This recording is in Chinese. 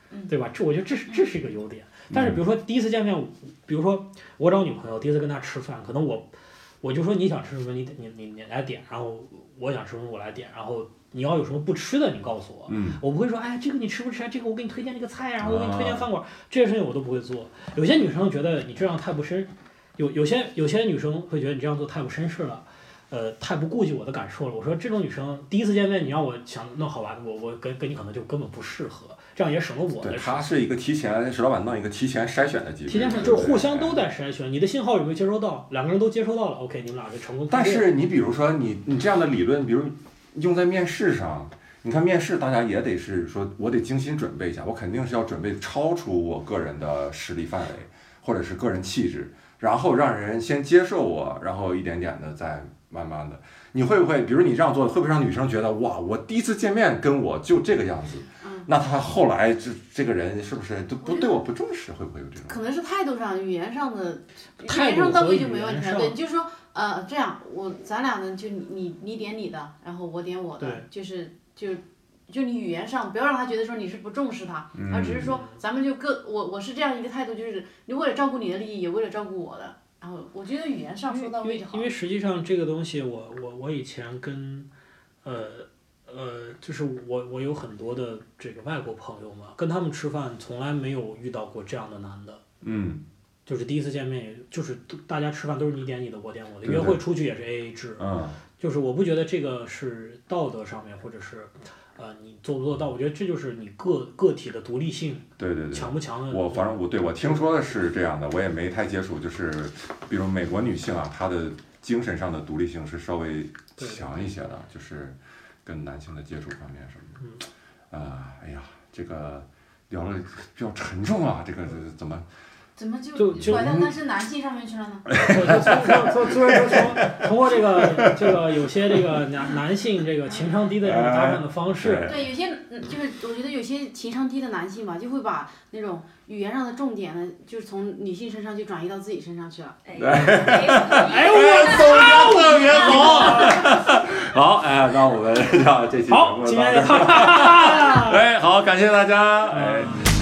对吧？这我觉得这是这是一个优点。但是比如说第一次见面，比如说我找女朋友第一次跟她吃饭，可能我我就说你想吃什么，你你你你来点，然后我想吃什么我来点，然后你要有什么不吃的你告诉我。嗯，我不会说，哎，这个你吃不吃啊？这个我给你推荐这个菜啊，然后我给你推啊荐饭馆，这些事情我都不会做。有些女生觉得你这样太不绅，有有些有些女生会觉得你这样做太不绅士了，呃，太不顾及我的感受了。我说这种女生第一次见面，你让我想弄好玩，我我跟跟你可能就根本不适合，这样也省了我对，的时她是一个提前，石老板弄一个提前筛选的机制，提前对上不就对是互相都。在筛选，你的信号有没有接收到？两个人都接收到了，OK，你们俩就成功配但对了。是你比如说你你这样的理论，比如用在面试上。你看面试，大家也得是说，我得精心准备一下，我肯定是要准备超出我个人的实力范围，或者是个人气质，然后让人先接受我，然后一点点的再慢慢的，你会不会，比如你这样做，会不会让女生觉得哇，我第一次见面跟我就这个样子，嗯那她后来这这个人是不是都我不觉得对我不重视？会不会有这种？可能是态度上、语言上的，语态言度上到和位语就没问言题了。上对，，你就说呃，这样我咱俩呢，就你你你点你的，然后我点我的对，就是就就你语言上不要让他觉得说你是不重视他，嗯而只是说咱们就各我我是这样一个态度，就是你为了照顾你的利益，也为了照顾我的。然后我觉得语言上说到因位为就好因。为实际上这个东西我，我我以前跟，呃呃，就是我我有很多的这个外国朋友嘛，跟他们吃饭从来没有遇到过这样的男的，嗯就是第一次见面也就是都大家吃饭都是你点你的，我点我的，对约对会出去也是 A A 制，嗯就是我不觉得这个是道德上面或者是。呃，你做不做到？我觉得这就是你个个体的独立性对对对。强不强的。我反正我对我听说的是这样的，我也没太接触，就是比如美国女性啊，她的精神上的独立性是稍微对对强一些的，就是跟男性的接触方面什么的。嗯啊、哎呀，这个聊了比较沉重啊，这个怎么？怎么就就就拐到但是男性上面去了呢？我就从从从从从通过这个这个有些这个男男性这个情商低的这种搭讪的方式，对对，有些嗯就是我觉得有些情商低的男性吧，就会把那种语言上的重点呢，就是从女性身上就转移到自己身上去了。哎，哎哎我总结特别好。 好，哎，那我们这期节目好，到今天就这儿。到这儿。哎，好，感谢大家，哎。